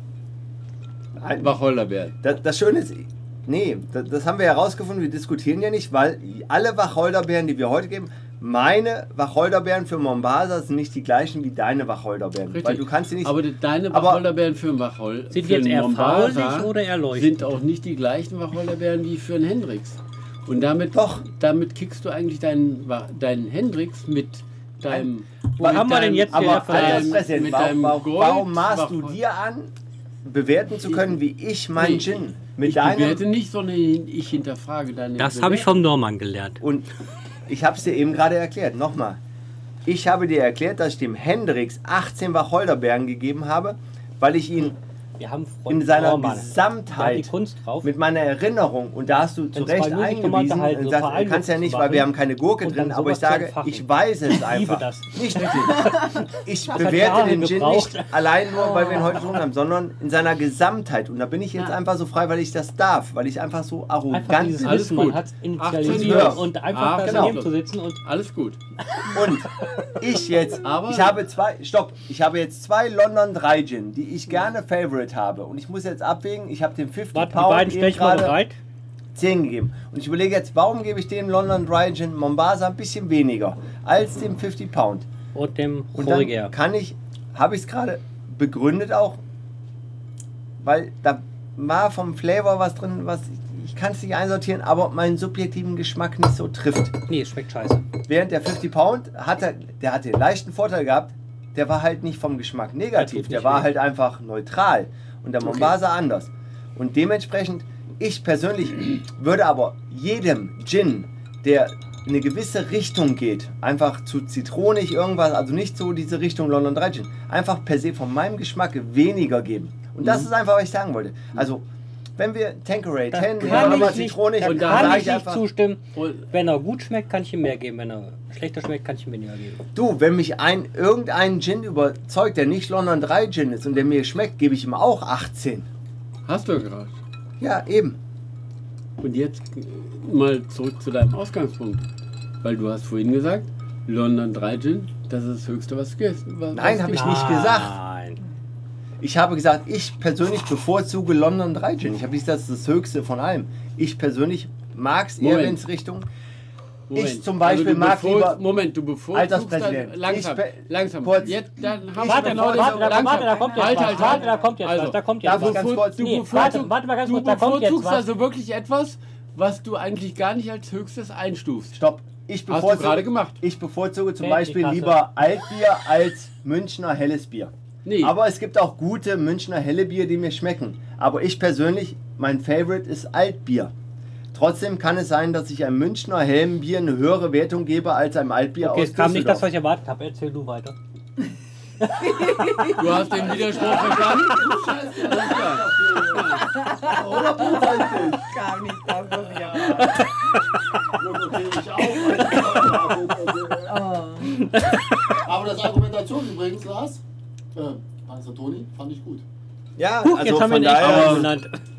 Nein, Wacholderbeeren. das, das Schöne ist, nee, das, das haben wir herausgefunden, wir diskutieren ja nicht, weil alle Wacholderbeeren, die wir heute geben, meine Wacholderbeeren für Mombasa sind nicht die gleichen wie deine Wacholderbeeren. Weil du kannst sie nicht. Aber de- deine Aber- Wacholderbeeren für einen Wachol. Sind für jetzt einen eher Mombasa faulig oder eher leuchtend? Sind auch nicht die gleichen Wacholderbeeren wie für einen Hendrix. Und damit, Doch. damit kickst du eigentlich deinen, Wa- deinen Hendrix mit deinem. Wo haben wir denn jetzt aber wieder aber Vergleich. Alterspräsent, mit warum, deinem warum, Gold, warum maßt du Wachol- dir an, bewerten zu können, wie ich meinen Nee, Gin? ich Mit bewerte deinem. nicht, sondern ich hinterfrage deine. Das habe ich Bewertung. vom Norman gelernt. Und ich habe es dir eben gerade erklärt. Nochmal. Ich habe dir erklärt, dass ich dem Hendrix 18 Wacholderbeeren gegeben habe, weil ich ihn Wir haben in Freund seiner Norman. Der hat die Gesamtheit Kunst drauf. mit meiner Erinnerung und da hast du zu Wenn Recht zwei nur sich Tomate eingewiesen halten, und so sagst, du vereinfacht kannst ja nicht, zu weil wir machen haben keine Gurke und drin, dann aber ich sowas zu sage, entfachen. ich weiß es einfach. das. Nicht, ich hat Jahre bewerte den Gin gebraucht. nicht allein nur, weil wir ihn heute getrunken haben, sondern in seiner Gesamtheit und da bin ich jetzt Ja. einfach so frei, weil ich das darf, weil ich einfach so Einfach arrogant dieses bin. alles Wissen, man gut. hat es 18 initialisiert Jahre. und Ah, einfach da genau. daneben zu sitzen und Alles gut. Und ich jetzt, Aber- ich habe zwei, stopp, ich habe jetzt zwei London 3 Gin, die ich gerne Favorite habe. Und ich muss jetzt abwägen, ich habe dem 50 warte, die Pound beiden eben stelle ich mal gerade bereit. 10 gegeben. Und ich überlege jetzt, warum gebe ich dem London Dry Gin Mombasa ein bisschen weniger als dem 50 Pound? Und dem Und dann Choriger. kann ich, habe ich es gerade begründet auch, weil da war vom Flavor was drin, was ich, ich kann es nicht einsortieren, aber meinen subjektiven Geschmack nicht so trifft. Nee, schmeckt scheiße. Während der 50 Pound hatte, der hatte den leichten Vorteil gehabt, der war halt nicht vom Geschmack negativ, nicht der war weh. halt einfach neutral und der Mombasa anders. Und dementsprechend, ich persönlich würde aber jedem Gin, der in eine gewisse Richtung geht, einfach zu zitronig irgendwas, also nicht so diese Richtung London 3 Gin, einfach per se von meinem Geschmack weniger geben. Und das ist einfach, was ich sagen wollte. Also, wenn wir Tanqueray 10 nehmen, kann aber ich nicht, zitronig, da und da kann sag ich nicht zustimmen. Und- Wenn er gut schmeckt, kann ich ihm mehr geben. Wenn er schlechter schmeckt, kann ich ihm weniger geben. Du, wenn mich ein, irgendein Gin überzeugt, der nicht London 3 Gin ist und der mir schmeckt, gebe ich ihm auch 18. Hast du ja gerade. Ja, eben. Und jetzt mal zurück zu deinem Ausgangspunkt. Weil du hast vorhin gesagt, London 3 Gin, das ist das Höchste, was du gegessen was- Nein, was hab gibt. ich Ah. nicht gesagt. Nein. Ich habe gesagt, ich persönlich bevorzuge London 3 Gin. Ich habe nicht gesagt, das ist das Höchste von allem. Ich persönlich mag es eher, Moment. wenn es Richtung. Moment. Ich zum Beispiel du mag bevor- lieber- Moment, du bevorzugst Alterspräsident. dann, langsam, Ich be- langsam. kurz. Jetzt, dann haben Warte, wir genau warte, das- warte, da- langsam. warte, da kommt jetzt Halt, was. halt, Warte, halt. da kommt jetzt also, was, da kommt jetzt du darf ich was. ganz bevor- kurz- Du Nee, bevorzugst, warte, warte mal ganz du kurz, da kommt jetzt bevorzugst was. also wirklich etwas, was du eigentlich gar nicht als Höchstes einstufst. Stopp. Ich du bevorzuge, gerade gemacht. Ich bevorzuge zum Fällt in die Beispiel Kasse. lieber Altbier als Münchner helles Bier. Nee. Aber es gibt auch gute Münchner helle Bier, die mir schmecken. Aber ich persönlich, mein Favorite ist Altbier. Trotzdem kann es sein, dass ich einem Münchner hellen Bier eine höhere Wertung gebe als einem Altbier Okay, aus es kam nicht das, Düsseldorf. was ich erwartet habe. Erzähl du weiter. Du hast den Widerspruch verstanden? Alles klar. Gar nicht das, was ich erwartet habe. Aber das Argumentation übrigens, Lars, äh, Panzer Toni, fand ich gut. ja, Huch, also jetzt haben wir von ihn echt daher. aber genannt.